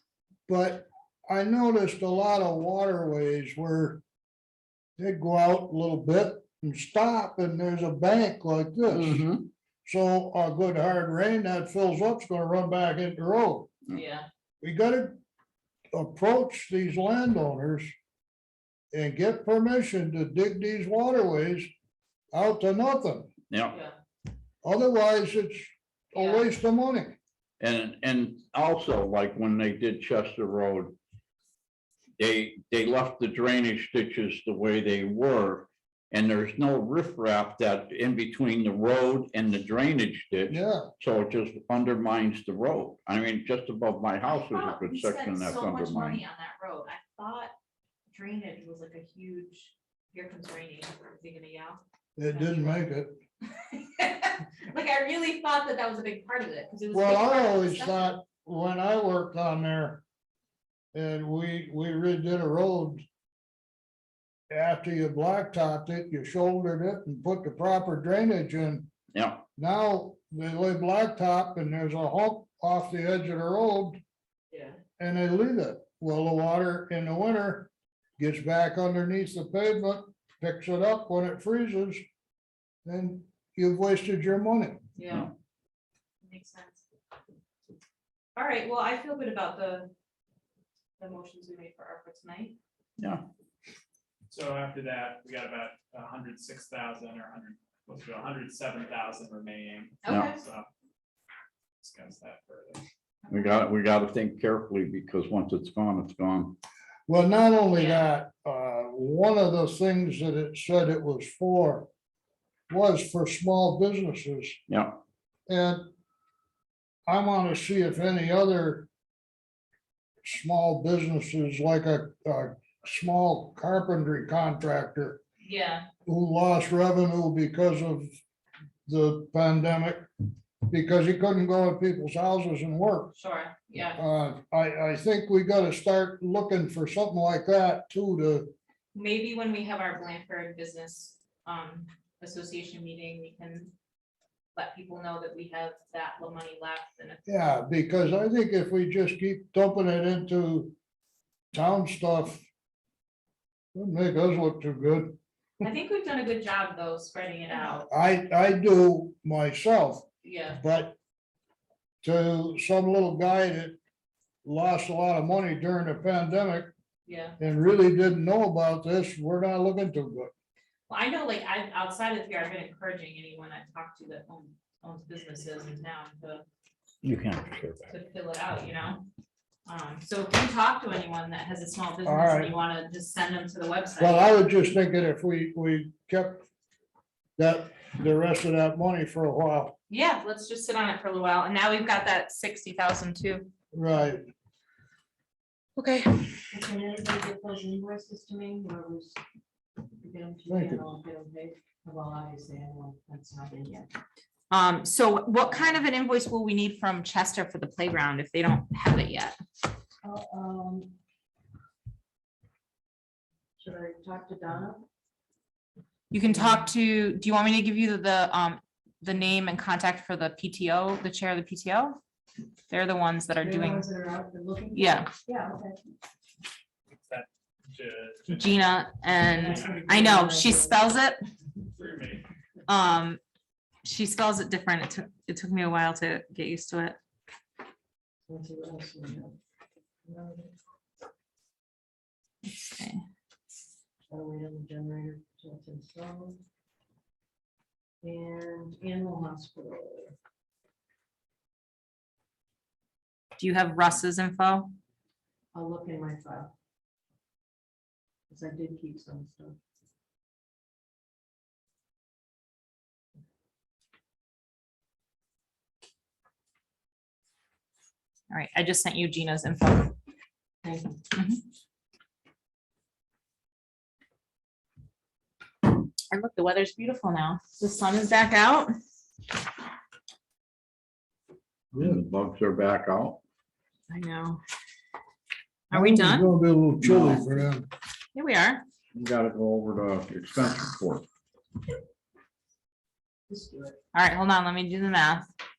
But I noticed a lot of waterways where they go out a little bit and stop and there's a bank like Mm-hmm. this. Mhm. So a good hard rain that fills up is gonna run back into the road. Yeah, We gotta approach these landowners and get permission to dig these waterways out to nothing. Yeah, yeah. Otherwise, it's a yeah. waste of money. and, and also like when they did Chester Road. They, they left the drainage ditches the way they were. And there's no riprap that in between the road and the drainage ditch, Yeah. so it just undermines the road. I mean, just above my house I is a thought good we spent section that's so much undermined. money On that road, I thought drainage was like a huge, here comes raining, is he gonna yell? It didn't make it. Like, I really thought that that was a big part of it, because it was. a Well, big part of I the always discussion. thought, when I worked on there, and we, we redid a road. After you blacktopped it, you shouldered it and put the proper drainage in. Yeah, Now, they lay blacktop and there's a hump off the edge of the road Yeah, and they leave it. Well, the water in the winter gets back underneath the pavement, picks it up when it freezes. Then you've wasted your money. yeah. Makes sense. All right, well, I feel good about the, the motions we made for ARPA tonight. So after that, we got about a hundred six thousand or hundred, close to a hundred seven thousand remaining, Yeah. Okay. so. Discuss that further. we got, we gotta think carefully because once it's gone, it's gone. Well, not only Yeah. that, uh, one of the things that it said it was for was for small businesses Yeah, and I want to see if any other small businesses, like a, a small carpentry contractor Yeah, who lost revenue because of the pandemic, because he couldn't go to people's houses and work. sure, yeah, Uh, I, I think we gotta start looking for something like that too, to maybe when we have our Blanford Business um Association meeting, we can. Let people know that we have that little money left and if Yeah, because I think if we just keep dumping it into town stuff. It'd make us look too good. I think we've done a good job though, spreading it out, I, I do myself, yeah, but. To some little guy that lost a lot of money during the pandemic yeah. and really didn't know about this, we're not looking too good. Well, I know like I, outside of here, I've been encouraging anyone I talk to that own- owns businesses in town to, you can't. share that. to fill it out, you know? Um, so if you talk to anyone that has a small business right. and you wanna just send them to the website. Well, I was just thinking if we, we kept that, the rest of that money for a while, Yeah, let's just sit on it for a little while, and now we've got that sixty thousand too. right? Okay. Can anybody get those invoices to me, whoever's? Get them to me, Thank you. and I'll get them paid, well, obviously, I know that's not in yet. Um, so what kind of an invoice will we need from Chester for the playground if they don't have it yet? Uh, um, Should I talk to Donna? You can talk to, do you want me to give you the- the, um, the name and contact for the PTO, the chair of the PTO? They're the ones that are They're the doing, ones that are out there looking? yeah, Yeah, okay. It's that ju- ju- Gina, and I know, she spells it, three minute- um, she spells it different. It took, it took me a while to get used to it. Let's see what else we have. No, Okay. gotta wait on the generator till it's installed. And animal hospital, Do you have Russ's info? I'll look in my file. Cause I did keep some stuff. All right, I just sent you Gina's info. Mm-hmm. Thank you. And look, the weather's beautiful now. The sun is back out. And the bugs are back out. I know. Are we done? It's gonna be a little chilly No. for them. Here we are. We gotta go over the expense report. Just do it. All right, hold on, let me do the math.